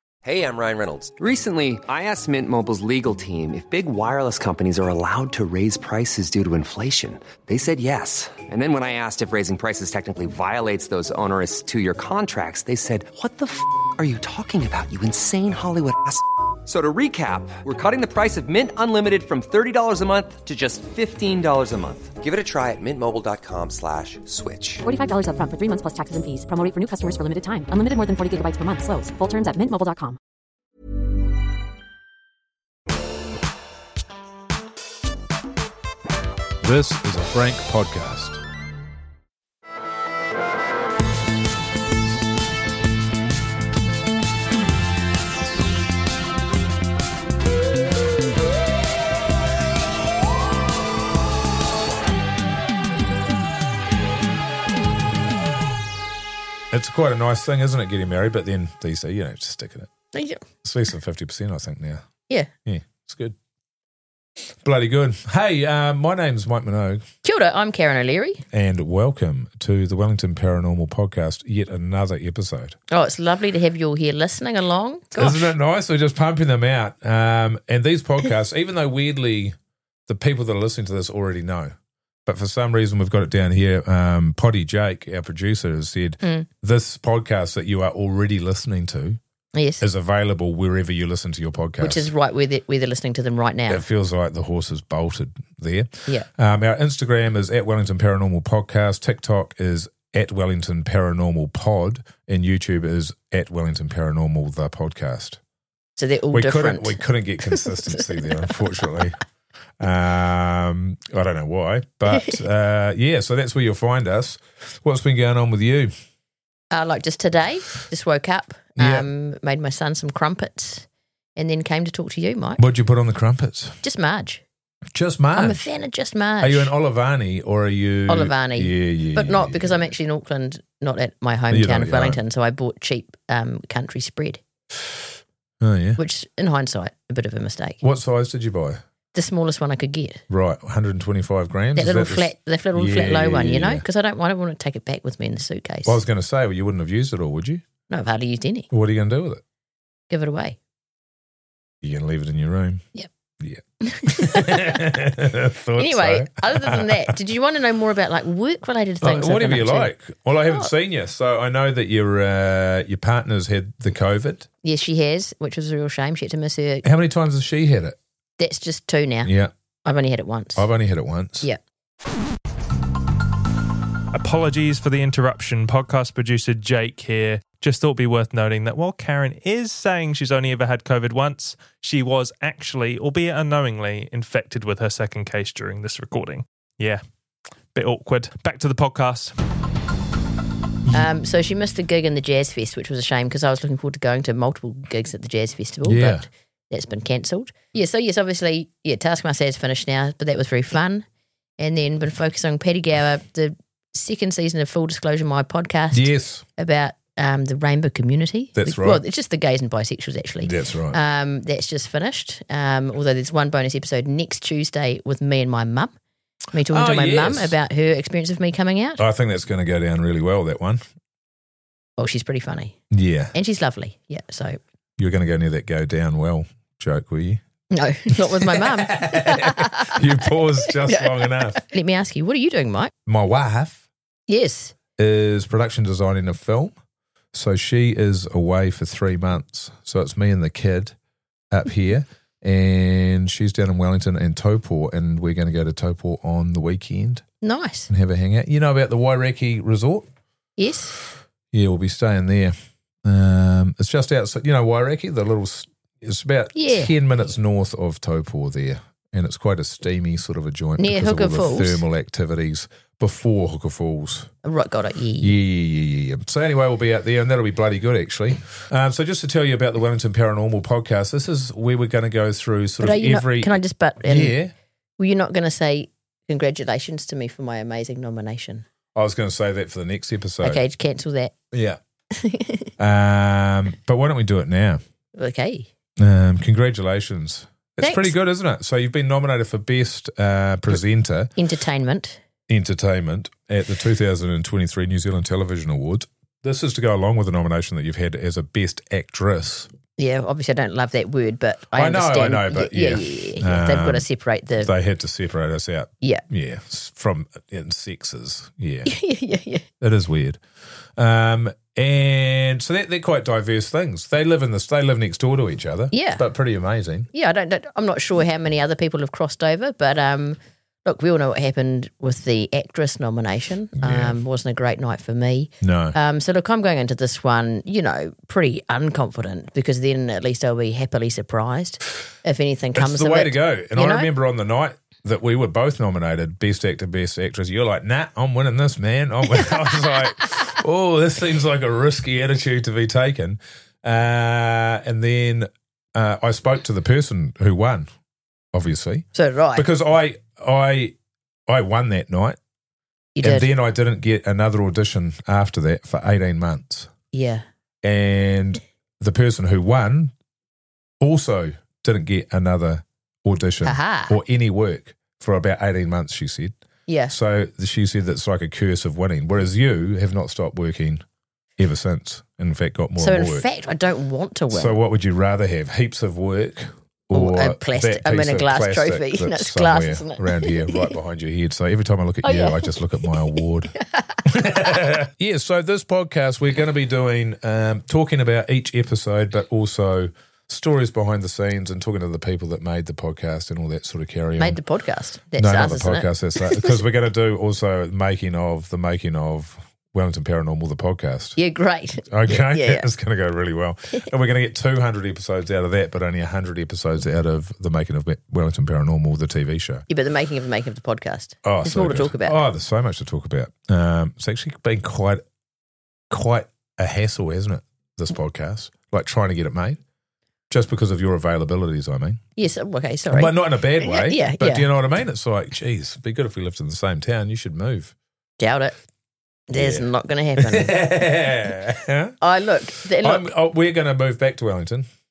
Hey, I'm Ryan Reynolds. Recently, I asked Mint Mobile's legal team if big wireless companies are allowed to raise prices due to inflation. They said yes. And then when I asked if raising prices technically violates those onerous two year contracts, they said, What the f are you talking about, you insane Hollywood ass? So to recap, we're cutting the price of Mint Unlimited from $30 a month to just $15 a month. Give it a try at mintmobile.com slash switch. $45 up front for three months plus taxes and fees. Promoting for new customers for limited time. Unlimited more than 40 gigabytes per month. Slows. Full terms at mintmobile.com. This is a Frank podcast. It's quite a nice thing, isn't it, getting married? But then these days, you know, just stick in it. Yeah. It's less than 50%, I think, now. Yeah. Yeah, it's good. Bloody good. Hey, uh, my name's Mike Minogue, Kia ora, I'm Karen O'Leary. and welcome to the Wellington Paranormal Podcast, yet another episode. Oh, it's lovely to have you all here listening along. Isn't it nice? We're just pumping them out. Um, and these podcasts, even though weirdly the people that are listening to this already know, but for some reason we've got it down here. Um, Potty Jake, our producer, has said Hmm. this podcast that you are already listening to Yes. is available wherever you listen to your podcast. Which is right where they're, where they're listening to them right now. It feels like the horse is bolted there. Yeah. Um, our Instagram is at Wellington Paranormal Podcast. TikTok is at Wellington Paranormal Pod, and YouTube is at Wellington Paranormal the Podcast. So they're all we different. couldn't we couldn't get consistency there, unfortunately. Um, I don't know why, but uh, yeah. So that's where you'll find us. What's been going on with you? uh, like just today, just woke up, Yeah. um, made my son some crumpets, and then came to talk to you, Mike. What'd you put on the crumpets? Just Marge. Just Marge. I'm a fan of just Marge. Ah. Are you an Olivani or are you Olivani? Yeah, yeah. But yeah, not yeah, because yeah. I'm actually in Auckland, not at my You're not hometown at of your Wellington. So I bought cheap um, country spread, Oh yeah. which in hindsight, a bit of a mistake. What size did you buy? The smallest one I could get. Right, 125 grams. That Is little the s- flat, that little flat Yeah, low yeah, one, you know, yeah. because I don't, I don't want to take it back with me in the suitcase. Well, I was going to say, well, you wouldn't have used it all, would you? no, I've hardly used any. What are you going to do with it? Give it away. You're going to leave it in your room. Yep. Yeah. Thought anyway, so. other than that, did you want to know more about like work related Oh, things? I've whatever been you up to? like. Well, I haven't Oh. seen you, so I know that your uh, your partner's had the COVID. Yes, she has, which was a real shame. She had to miss her. How many times has she had it? That's just two now. Yeah, I've only had it once. I've only had it once. yeah. Apologies for the interruption. Podcast producer Jake here. Just thought it'd be worth noting that while Karen is saying she's only ever had COVID once, she was actually, albeit unknowingly, infected with her second case during this recording. Yeah. Bit awkward. Back to the podcast. Um, so she missed the gig in the Jazz Fest, which was a shame because I was looking forward to going to multiple gigs at the Jazz Festival. Yeah. But that's been cancelled. Yeah. So, yes, obviously, yeah, Taskmaster is finished now, but that was very fun. And then been focused on Paddy Gower, the second season of Full Disclosure, my podcast Yes, about um, the rainbow community. That's The- right. Well, it's just the gays and bisexuals, actually. that's right. Um, that's just finished. Um, although there's one bonus episode next Tuesday with me and my mum. Me talking Oh, to my mum yes. Oh. about her experience of me coming out. I think that's going to go down really well. That one. Well, she's pretty funny Yeah, and she's lovely. Yeah. So you were going to go near that go down well joke, were you? no, not with my mum. You paused just long enough. Let me ask you, what are you doing, Mike? My wife Yes. is production designing a film. So she is away for three months. So it's me and the kid up here, and she's down in Wellington and Topor, and we're going to go to Topor on the weekend Nice. and have a hangout. You know about the Wairaki Resort? Yes. Yeah, we'll be staying there. Um, it's just outside, you know, Wairaki, the little, s- it's about Yeah. 10 minutes north of Topor there. And it's quite a steamy sort of a joint Near because Hooker of all the Falls. thermal activities before Hooker Falls. Right, got it. Yeah. Yeah, yeah, yeah, yeah, yeah. So anyway, we'll be out there, and that'll be bloody good, actually. Um, so just to tell you about the Wellington Paranormal Podcast, this is where we're going to go through sort But are of you every not, can I just butt in? yeah. Were you not going to say congratulations to me for my amazing nomination? I was going to say that for the next episode. Okay, just cancel that. Yeah. um, but why don't we do it now? Okay. Um, congratulations. It's Thanks. pretty good, isn't it? So you've been nominated for Best uh, Presenter Entertainment. Entertainment at the 2023 New Zealand Television Awards. This is to go along with the nomination that you've had as a Best Actress. Yeah, obviously I don't love that word, but I, I know, I understand. know, but yeah, yeah. yeah, yeah, yeah. they've got to Um, separate the They had to separate us out, yeah, yeah, s- from uh, in sexes. Yeah, yeah, yeah, yeah. it is weird. Um, and so they're, they're quite diverse things. They live in this. They live next door to each other. Yeah. but pretty amazing. Yeah, I don't, don't. I'm not sure how many other people have crossed over, but um, look, we all know what happened with the actress nomination. Yeah. Um, wasn't a great night for me. No, Um, so look, I'm going into this one, you know, pretty unconfident because then at least I'll be happily surprised if anything comes. it's the of way it. to go. And you I know? remember on the night that we were both nominated Best Actor, Best Actress, you're like, nah, I'm winning this, man. I'm winning. I was like, oh, this seems like a risky attitude to be taken. Uh, and then uh, I spoke to the person who won, obviously, So right, because I I I won that night, you and did. then I didn't get another audition after that for 18 months yeah, and the person who won also didn't get another audition Aha. or any work for about 18 months she said yeah. so she said that's like a curse of winning whereas you have not stopped working ever since and in fact got more So and in more work fact, I don't want to win. so what would you rather have heaps of work Or or a that plastic- I mean, piece a of glass plastic trophy. that's No, it's glass, somewhere isn't it? around here right behind your head so every time i look at Oh, you yeah. i just look at my award yeah so this podcast we're going to be doing um, talking about each episode but also stories behind the scenes and talking to the people that made the podcast and all that sort of carry on Made the podcast. That's no, us, not the isn't podcast. That's that. Because we're going to do also making of the making of Wellington Paranormal, the podcast. it? Yeah, great. Okay, Yeah, yeah, yeah. it's going to go really well, and we're going to get 200 episodes out of that, but only 100 episodes out of the making of Wellington Paranormal, the TV show. Yeah, but the making of the making of the podcast. Oh, There's so more to good. talk about. Oh, there's so much to talk about. Um, it's actually been quite, quite a hassle, hasn't it? This Mm. podcast, like trying to get it made, just because of your availabilities. I mean, Yes. oh, Okay. Sorry. but not in a bad Yeah, way. yeah, but yeah. do you know what I mean? It's like, geez, it'd be good if we lived in the same town. You should move. Doubt it. There's Yeah. not going to happen. I look. They look I'm- oh, we're going to move back to Wellington.